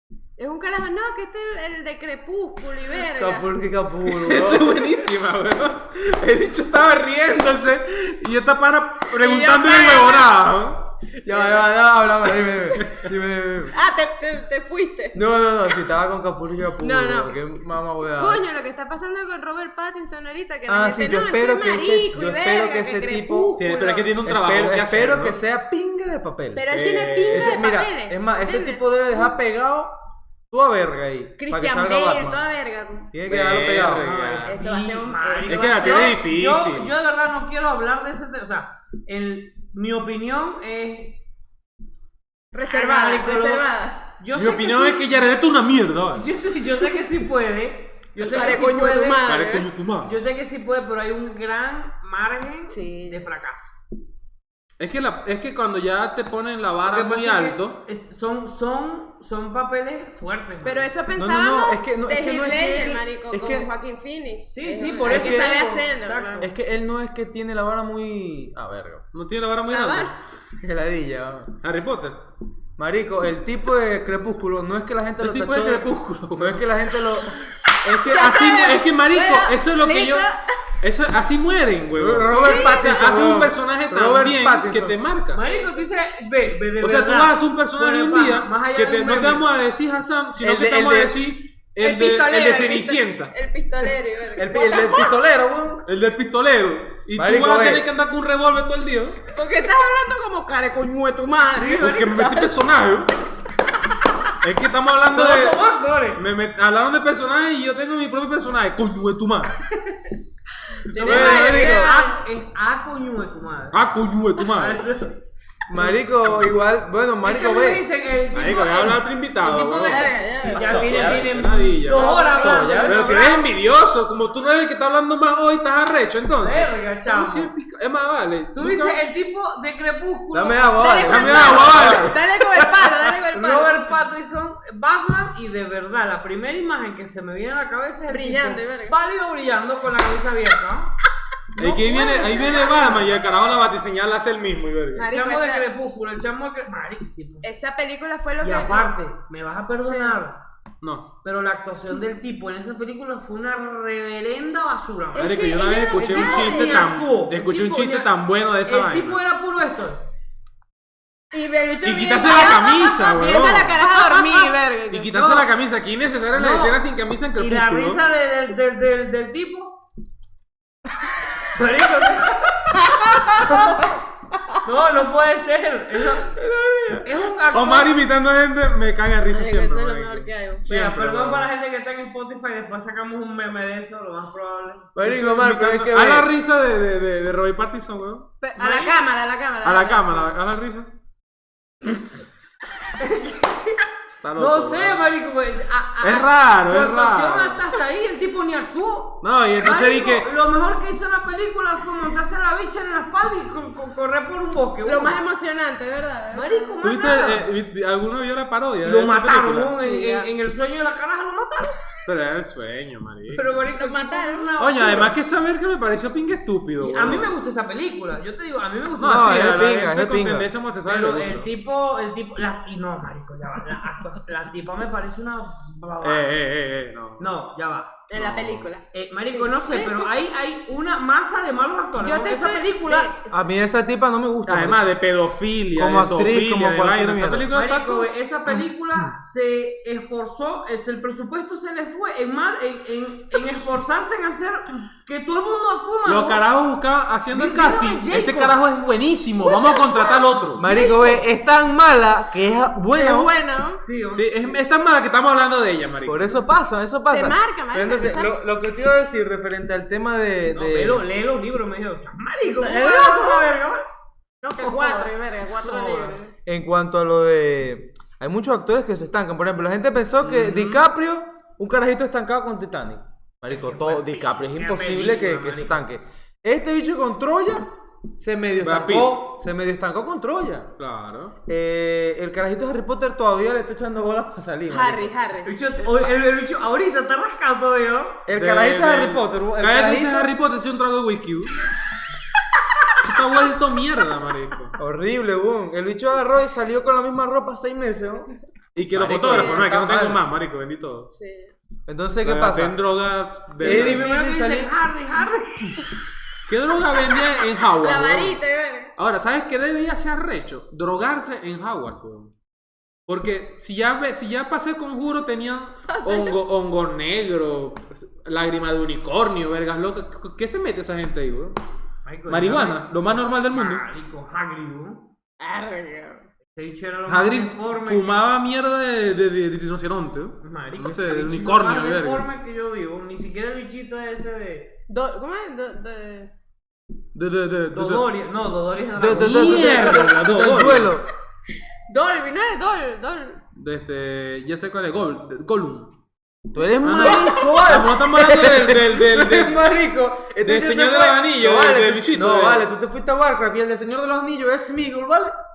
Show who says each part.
Speaker 1: Es un carajo, no, que este es el de Crepúsculo y verga.
Speaker 2: Capul que capul. bro.
Speaker 3: Esa es buenísima, weón. El dicho estaba riéndose y esta pana preguntando
Speaker 1: pana.
Speaker 3: huevonada. ¿no?
Speaker 2: Ya, va, ya, va, ya, habla, habla, dime, dime, dime, dime, dime.
Speaker 1: Ah, te, te- te fuiste.
Speaker 2: No, no, no, si estaba con capul y capul.
Speaker 1: No, no.
Speaker 2: bro, Qué mamá huevada.
Speaker 1: Coño, lo que está pasando con Robert Pattinson ahorita, que la
Speaker 2: Ah,
Speaker 1: gente,
Speaker 2: sí, yo
Speaker 1: no,
Speaker 2: espero
Speaker 1: este
Speaker 2: que
Speaker 1: es
Speaker 2: ese-
Speaker 1: marico
Speaker 2: yo
Speaker 1: y
Speaker 2: espero
Speaker 1: verga,
Speaker 2: que ese tipo-
Speaker 1: crepúsculo.
Speaker 3: Tiene- Pero es que tiene un
Speaker 2: Espero,
Speaker 3: trabajo que
Speaker 2: espero
Speaker 3: hacer, ¿no?
Speaker 2: que sea pingue de papel.
Speaker 1: Pero él
Speaker 3: Sí.
Speaker 1: tiene pinta
Speaker 2: Ese-
Speaker 1: de
Speaker 2: mira,
Speaker 1: papeles,
Speaker 2: es más, ese
Speaker 1: ¿entiendes?
Speaker 2: tipo debe dejar pegado toda verga ahí. para que
Speaker 1: Christian
Speaker 2: salga
Speaker 1: Bale,
Speaker 2: Batman.
Speaker 1: toda verga.
Speaker 2: Tiene que dejarlo pegado.
Speaker 3: Verga.
Speaker 1: Eso va a ser un...
Speaker 4: Marico.
Speaker 1: eso
Speaker 3: Es
Speaker 1: va
Speaker 3: que
Speaker 1: a ser-
Speaker 3: la tiene difícil.
Speaker 4: Yo, yo de verdad no quiero hablar de ese tema. O sea, el- mi opinión es.
Speaker 1: Reservada,
Speaker 4: Marico, lo-
Speaker 1: reservada.
Speaker 4: Yo
Speaker 3: Mi
Speaker 4: sé
Speaker 3: opinión
Speaker 4: sí-
Speaker 3: es que Jared es una mierda. ¿vale?
Speaker 4: Yo, sé- yo sé que sí puede. Yo sé que
Speaker 1: Pare
Speaker 4: sí
Speaker 1: coño de tu
Speaker 4: puede.
Speaker 1: madre.
Speaker 3: Vale, coño, tu madre.
Speaker 4: Yo sé que sí puede, pero hay un gran margen
Speaker 1: Sí.
Speaker 4: de fracaso.
Speaker 3: Es que, la- es que cuando ya te ponen la
Speaker 4: Lo
Speaker 3: vara
Speaker 4: que pasa
Speaker 3: muy
Speaker 4: es
Speaker 3: alto,
Speaker 4: que es- son, son, son papeles fuertes.
Speaker 1: Pero
Speaker 4: marico.
Speaker 1: eso
Speaker 2: no,
Speaker 1: pensábamos
Speaker 2: es que no-
Speaker 1: de
Speaker 2: es que no
Speaker 1: Heath
Speaker 2: es que-
Speaker 1: Ledger, marico,
Speaker 2: es
Speaker 1: con
Speaker 2: que-
Speaker 1: Joaquín Phoenix.
Speaker 4: Sí,
Speaker 1: Es
Speaker 4: sí,
Speaker 1: un-
Speaker 4: por
Speaker 1: hay
Speaker 4: eso
Speaker 1: que sabe
Speaker 4: digo,
Speaker 1: hacerlo,
Speaker 4: exacto.
Speaker 1: hermano.
Speaker 2: Es que él no es que tiene la vara muy. Ah, verga.
Speaker 3: no tiene la vara muy
Speaker 1: La
Speaker 3: alta.
Speaker 1: vara.
Speaker 2: Heladilla, vamos.
Speaker 3: Harry Potter.
Speaker 2: Marico, el tipo de crepúsculo no es que la gente
Speaker 3: El
Speaker 2: lo
Speaker 3: tipo
Speaker 2: tachó
Speaker 3: de Crepúsculo,
Speaker 2: No es que la gente lo.
Speaker 3: Es que
Speaker 1: Ya
Speaker 3: así,
Speaker 1: sabemos.
Speaker 3: es que marico,
Speaker 1: Bueno,
Speaker 3: eso es lo que yo,
Speaker 1: listo.
Speaker 3: eso así mueren, huevón.
Speaker 2: Robert Pattinson,
Speaker 3: O sea, hace
Speaker 2: huevón.
Speaker 3: un personaje tan
Speaker 2: Robert
Speaker 3: bien
Speaker 2: Pattinson.
Speaker 3: que te marca.
Speaker 4: Marico, tú dices, ve, ve de
Speaker 3: o sea, tú
Speaker 4: verdad.
Speaker 3: vas a hacer un personaje
Speaker 4: Fuera de
Speaker 3: un
Speaker 4: pana,
Speaker 3: día
Speaker 4: más allá
Speaker 3: que
Speaker 4: de
Speaker 3: te-
Speaker 4: un
Speaker 3: no te
Speaker 4: meme.
Speaker 3: vamos a decir Hassan, sino
Speaker 2: El
Speaker 3: que
Speaker 2: de-
Speaker 3: te vamos
Speaker 2: el
Speaker 3: a
Speaker 2: de-
Speaker 3: decir el, de, el de Cenicienta,
Speaker 1: El pistolero, y verga.
Speaker 2: El, pi- el del pistolero, weón.
Speaker 3: el del pistolero. Y
Speaker 2: Marico,
Speaker 3: tú vas a
Speaker 2: ve.
Speaker 3: tener que andar con un revólver todo el día.
Speaker 1: ¿Por qué estás hablando como care coño de tu madre?
Speaker 3: Porque me metí personaje. es que estamos hablando
Speaker 4: Todos
Speaker 3: de.
Speaker 4: somos actores.
Speaker 3: Me met- hablaron de personajes y yo tengo mi propio personaje. Coño de tu madre.
Speaker 4: No,
Speaker 1: Tiene varios,
Speaker 4: marico,
Speaker 1: tiene
Speaker 4: ah, es a coño de tu madre.
Speaker 3: Ah, coño de tu madre.
Speaker 2: Marico, igual, bueno, marico,
Speaker 4: Es que me
Speaker 2: ve.
Speaker 4: dicen el tipo.
Speaker 3: Marico, voy a hablar al invitado,
Speaker 4: el tipo de-
Speaker 3: huevón.
Speaker 1: Verga, ya.
Speaker 4: Ya que ya tienen
Speaker 3: Nadie, ya.
Speaker 4: dos horas
Speaker 2: Pasó,
Speaker 4: hablando.
Speaker 2: ya.
Speaker 4: ¿no?
Speaker 3: Pero si eres envidioso, como tú no eres el que está hablando más hoy, estás arrecho, entonces.
Speaker 4: Verga, chamo.
Speaker 3: Sí, es pica- Es más, vale.
Speaker 4: Tú
Speaker 3: Nunca-
Speaker 4: dices el tipo de Crepúsculo.
Speaker 2: Dame agua,
Speaker 1: Dale
Speaker 2: vale.
Speaker 1: con
Speaker 3: Dame
Speaker 1: el
Speaker 3: agua,
Speaker 1: palo,
Speaker 3: vale.
Speaker 1: Dale con el palo, dale con el palo.
Speaker 4: Robert Pattinson, Batman y de verdad la primera imagen que se me viene a la cabeza es el
Speaker 1: Brillando, y
Speaker 4: tipo
Speaker 1: verga.
Speaker 4: pálido brillando con la cabeza abierta.
Speaker 3: Ey, que ahí viene, ahí viene Batman y el carajo la batiseñal la hace el mismo, y verga.
Speaker 4: El
Speaker 1: Marico,
Speaker 4: chamo de
Speaker 1: esa-
Speaker 4: crepúsculo, el chamo de Cre- Marico, este tipo.
Speaker 1: Esa película fue lo
Speaker 4: Y
Speaker 1: que.
Speaker 4: aparte, me vas a perdonar,
Speaker 3: No.
Speaker 4: pero la actuación del tipo en esa película fue una reverenda basura.
Speaker 1: Es
Speaker 4: marico.
Speaker 3: Marico,
Speaker 1: que
Speaker 3: yo una vez
Speaker 1: ella-
Speaker 3: escuché
Speaker 1: ella
Speaker 3: un chiste
Speaker 4: ni
Speaker 3: tan.
Speaker 4: actuó. El
Speaker 3: Escuché un
Speaker 4: tipo
Speaker 3: chiste
Speaker 4: ya-
Speaker 3: tan bueno de esa
Speaker 4: El
Speaker 3: vaina.
Speaker 4: tipo era puro esto.
Speaker 1: Y, Belucho
Speaker 3: Y
Speaker 1: bien-
Speaker 3: quítase la camisa, weón.
Speaker 1: Viendo la cara a dormir, verga.
Speaker 3: Y quitarse
Speaker 4: No.
Speaker 3: la camisa, aquí necesaria la
Speaker 4: No.
Speaker 3: escena sin camisa en
Speaker 4: Y la
Speaker 3: crepúsculo.
Speaker 4: risa de- del, del, del, del tipo. Marico, no, no puede ser. Eso- es un actor.
Speaker 3: Omar imitando a gente me caga de risa
Speaker 1: Marico, eso
Speaker 3: siempre.
Speaker 1: es lo
Speaker 3: marico.
Speaker 1: mejor que hay. Mira,
Speaker 4: Mira,
Speaker 3: Siempre,
Speaker 4: perdón
Speaker 3: weón.
Speaker 4: para la gente que está en Spotify, después sacamos un meme de eso, lo más probable.
Speaker 2: Marico, Omar, pero es que
Speaker 3: A la
Speaker 2: ve.
Speaker 3: risa de, de, de, de Roy Partison, weón.
Speaker 1: Pe- A la cámara, a la cámara.
Speaker 3: A la cámara, a la risa. Está
Speaker 4: No
Speaker 3: loco,
Speaker 4: sé,
Speaker 3: weón.
Speaker 4: marico, pues, a- a-
Speaker 3: Es raro,
Speaker 4: su
Speaker 3: es
Speaker 4: actuación
Speaker 3: raro.
Speaker 4: hasta, hasta ahí, el tipo ni actuó.
Speaker 3: No, y entonces
Speaker 4: Marico,
Speaker 3: dije.
Speaker 4: Lo mejor que hizo la película fue montarse a la bicha en la espalda y co- co- correr por un bosque.
Speaker 1: Lo
Speaker 4: weón.
Speaker 1: más emocionante, ¿verdad?
Speaker 4: Marico, más
Speaker 3: ¿Tuviste,
Speaker 4: nada.
Speaker 3: eh, vi- vi- ¿Alguno vio la parodia? de
Speaker 4: Lo
Speaker 3: esa
Speaker 4: mataron,
Speaker 3: película?
Speaker 4: weón, en,
Speaker 1: Sí,
Speaker 4: en-
Speaker 1: ya.
Speaker 4: en el sueño de la caraja lo mataron.
Speaker 3: Pero era el sueño, marico.
Speaker 4: Pero marico, lo mataron.
Speaker 3: Oye, además que saber que me pareció pingue estúpido,
Speaker 4: A
Speaker 3: weón.
Speaker 4: mí me gustó esa película, yo te digo, a mí me gustó
Speaker 3: No,
Speaker 2: No,
Speaker 3: sí,
Speaker 2: es
Speaker 3: a la
Speaker 2: pinga,
Speaker 3: gente
Speaker 2: es
Speaker 3: con
Speaker 2: pinga.
Speaker 3: tendencia homosexual.
Speaker 4: Pero
Speaker 3: le
Speaker 4: el
Speaker 3: gusta.
Speaker 4: tipo, el tipo, la, y no, marico, ya va, la, actua- la tipa me parece una
Speaker 3: Eh,
Speaker 4: babada.
Speaker 3: eh, eh, eh, no.
Speaker 4: No, ya va.
Speaker 1: En la película.
Speaker 4: Eh, marico, no sé,
Speaker 1: Sí,
Speaker 4: pero
Speaker 1: sí.
Speaker 4: hay, hay una masa de malos actores.
Speaker 1: Yo
Speaker 4: ¿no?
Speaker 1: te
Speaker 4: esa
Speaker 1: estoy-
Speaker 4: película,
Speaker 1: Sí.
Speaker 2: A mí esa tipa no me gusta.
Speaker 3: Además de pedofilia,
Speaker 2: Como
Speaker 3: de
Speaker 2: actriz,
Speaker 3: zoofilia,
Speaker 2: como
Speaker 3: de
Speaker 2: cualquier
Speaker 3: vaina. Esa
Speaker 2: mierda.
Speaker 3: película está
Speaker 4: marico,
Speaker 3: como-
Speaker 4: esa película se esforzó, es- el presupuesto se le fue en, mal, en, en- en esforzarse en hacer que todo el mundo actúe.
Speaker 3: Los
Speaker 4: ¿no?
Speaker 3: carajos buscaban haciendo el
Speaker 4: Mira,
Speaker 3: casting.
Speaker 4: Jacob.
Speaker 3: Este carajo es buenísimo. Vamos a contratar al otro.
Speaker 2: Marico, ve, es tan mala que es
Speaker 1: Es
Speaker 2: buena. ¿no?
Speaker 1: buena, ¿no?
Speaker 4: Sí, ¿no?
Speaker 3: Sí, es, es tan mala que estamos hablando de ella, marico.
Speaker 2: Por eso pasa, eso pasa.
Speaker 1: Te marca, marico,
Speaker 2: Pero Entonces,
Speaker 1: te
Speaker 2: lo, lo que te iba a decir referente al tema de.
Speaker 4: No,
Speaker 2: de-
Speaker 4: velo, lee los libros, me dijo. Marico,
Speaker 1: Eh,
Speaker 4: ¿cómo vas a ver, no?
Speaker 1: No, que cuatro, y verga, cuatro libros.
Speaker 2: en cuanto a lo de. Hay muchos actores que se estancan. Por ejemplo, la gente pensó que DiCaprio, un carajito estancado con Titanic. Marico, todo DiCaprio. Es
Speaker 4: Qué
Speaker 2: imposible que,
Speaker 4: película,
Speaker 2: que se
Speaker 4: marico.
Speaker 2: estanque. Este bicho con Troya se medio
Speaker 3: Brad
Speaker 2: estancó. Se medio estancó con Troya.
Speaker 3: Claro.
Speaker 2: Eh, el carajito de Harry Potter todavía le está echando bolas para salir.
Speaker 1: Harry,
Speaker 2: marico.
Speaker 4: El
Speaker 1: Harry.
Speaker 4: bicho, hoy- el, el bicho ahorita está rascado todavía. ¿no?
Speaker 2: El carajito de, Harry Potter. El
Speaker 3: Cállate, dices
Speaker 2: carajito-
Speaker 3: Harry Potter, si un trago de whisky. uh. Está vuelto mierda, marico.
Speaker 2: Horrible, weón. El bicho agarró y salió con la misma ropa seis meses, weón.
Speaker 3: Y que los
Speaker 2: Marico,
Speaker 3: fotógrafos,
Speaker 2: eso
Speaker 3: no, es que
Speaker 2: está
Speaker 3: no tengo
Speaker 2: mal.
Speaker 3: más, marico, bendito.
Speaker 1: Sí.
Speaker 2: Entonces, ¿qué
Speaker 3: Eh,
Speaker 2: pasa?
Speaker 3: Ven drogas.
Speaker 2: Es
Speaker 3: verga.
Speaker 2: difícil
Speaker 4: Primero que dicen, "Ah,
Speaker 2: salir.
Speaker 4: Harry, Harry.
Speaker 3: ¿Qué droga vendía en Howard?
Speaker 1: La
Speaker 3: weón?
Speaker 1: varita, y verga.
Speaker 3: Ahora, ¿sabes qué debería ser recho? Drogarse en Hogwarts, weón. Porque si ya, ve- si ya pasé conjuro, tenían hongo, hongo negro, lágrima de unicornio, vergas locas. ¿Qué- ¿Qué se mete esa gente ahí, weón? Marihuana, lo más normal del mundo.
Speaker 4: Marico, Hagrid, ¿no?
Speaker 1: Arga.
Speaker 4: Ese bicho era lo más
Speaker 3: Hagrid
Speaker 4: deforme.
Speaker 3: fumaba mierda de, de, de- de rinoceronte. ¿eh?
Speaker 4: Marico,
Speaker 3: no sé,
Speaker 4: ese
Speaker 3: de
Speaker 4: bicho
Speaker 3: unicornio,
Speaker 4: Lo más
Speaker 3: verga.
Speaker 4: deforme que yo vivo. Ni siquiera el bichito ese de.
Speaker 1: Do- ¿Cómo es? Do- de-
Speaker 3: De, de, de, de-
Speaker 4: Dodoria. No, Dodoria es
Speaker 2: De- de-
Speaker 4: dragón.
Speaker 2: de- de- de-
Speaker 3: Mierda,
Speaker 2: del
Speaker 3: Dodoria.
Speaker 2: duelo.
Speaker 1: Dolby, no es Dol, Dol.
Speaker 3: de este, ya sé cuál es, Gol, de- Gollum.
Speaker 2: Tú eres
Speaker 3: no.
Speaker 2: marico,
Speaker 3: Ah, no, estamos hablando del- del- del-
Speaker 2: Tú eres
Speaker 3: del-
Speaker 2: marico. Este
Speaker 3: del
Speaker 2: bicho se
Speaker 3: Señor de
Speaker 2: fue.
Speaker 3: los Anillos,
Speaker 2: No,
Speaker 3: del-
Speaker 2: vale,
Speaker 3: del
Speaker 2: tú-
Speaker 3: bichito,
Speaker 2: No,
Speaker 3: de-
Speaker 2: vale, tú te fuiste a Warcraft y el del Señor de los Anillos es Smigul, ¿vale?